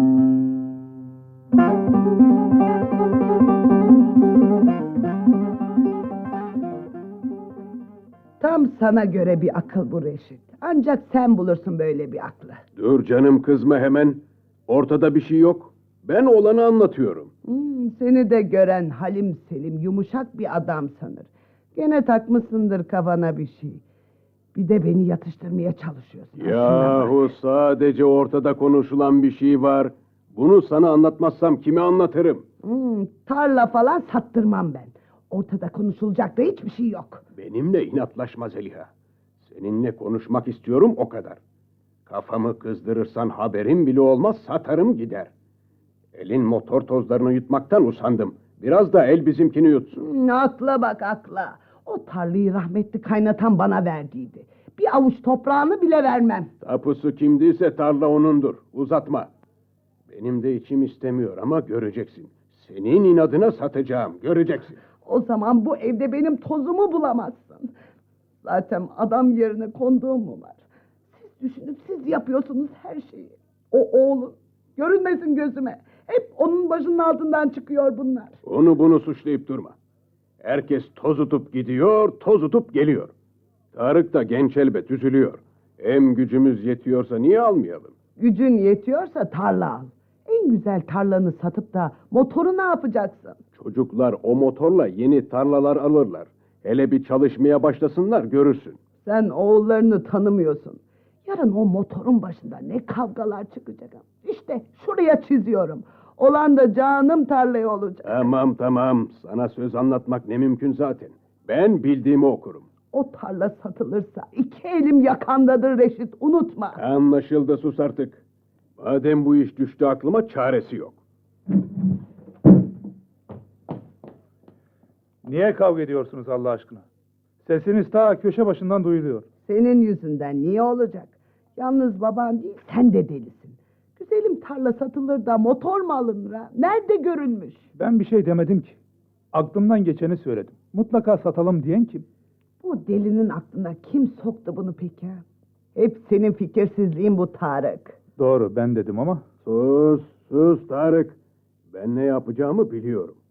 Tam sana göre bir akıl bu Reşit. Ancak sen bulursun böyle bir aklı. Dur canım kızma hemen. Ortada bir şey yok. Ben olanı anlatıyorum. Hmm, seni de gören Halim Selim yumuşak bir adam sanır. Gene takmışsındır kafana bir şey. Bir de beni yatıştırmaya çalışıyorsun. Ha, şuna bak. Yahu sadece ortada konuşulan bir şey var. Bunu sana anlatmazsam kime anlatırım? Hmm, tarla falan sattırmam ben. Ortada konuşulacak da hiçbir şey yok. Benimle inatlaşma Zeliha. Seninle konuşmak istiyorum o kadar. Kafamı kızdırırsan haberim bile olmaz satarım gider. Elin motor tozlarını yutmaktan usandım. Biraz da el bizimkini yutsun. Hmm, akla bak akla. O tarlayı rahmetli kaynatan bana verdiydi. Bir avuç toprağını bile vermem. Tapusu kimdiyse tarla onundur. Uzatma. Benim de içim istemiyor ama göreceksin. Senin inadına satacağım. Göreceksin. O zaman bu evde benim tozumu bulamazsın. Zaten adam yerine konduğum mu var? Siz düşünüp siz yapıyorsunuz her şeyi. O oğlun. Görünmesin gözüme. Hep onun başının altından çıkıyor bunlar. Onu bunu suçlayıp durma. Herkes toz utup gidiyor, toz utup geliyor. Tarık da genç elbet üzülüyor. Hem gücümüz yetiyorsa niye almayalım? Gücün yetiyorsa tarla al. En güzel tarlanı satıp da motoru ne yapacaksın? Çocuklar o motorla yeni tarlalar alırlar. Hele bir çalışmaya başlasınlar görürsün. Sen oğullarını tanımıyorsun. Yarın o motorun başında ne kavgalar çıkacak. İşte şuraya çiziyorum. Olan da canım tarlaya olacak. Tamam tamam sana söz anlatmak ne mümkün zaten. Ben bildiğimi okurum. O tarla satılırsa iki elim yakandadır Reşit unutma. Anlaşıldı sus artık. Madem bu iş düştü aklıma çaresi yok. Niye kavga ediyorsunuz Allah aşkına? Sesiniz ta köşe başından duyuluyor. Senin yüzünden niye olacak? Yalnız baban değil sen de delisin. Güzelim tarla satılır da motor mu alınır ha? Nerede görülmüş? Ben bir şey demedim ki. Aklımdan geçeni söyledim. Mutlaka satalım diyen kim? Bu delinin aklına kim soktu bunu peki? ha? Hep senin fikirsizliğin bu Tarık. Doğru ben dedim ama Sus, sus Tarık. Ben ne yapacağımı biliyorum.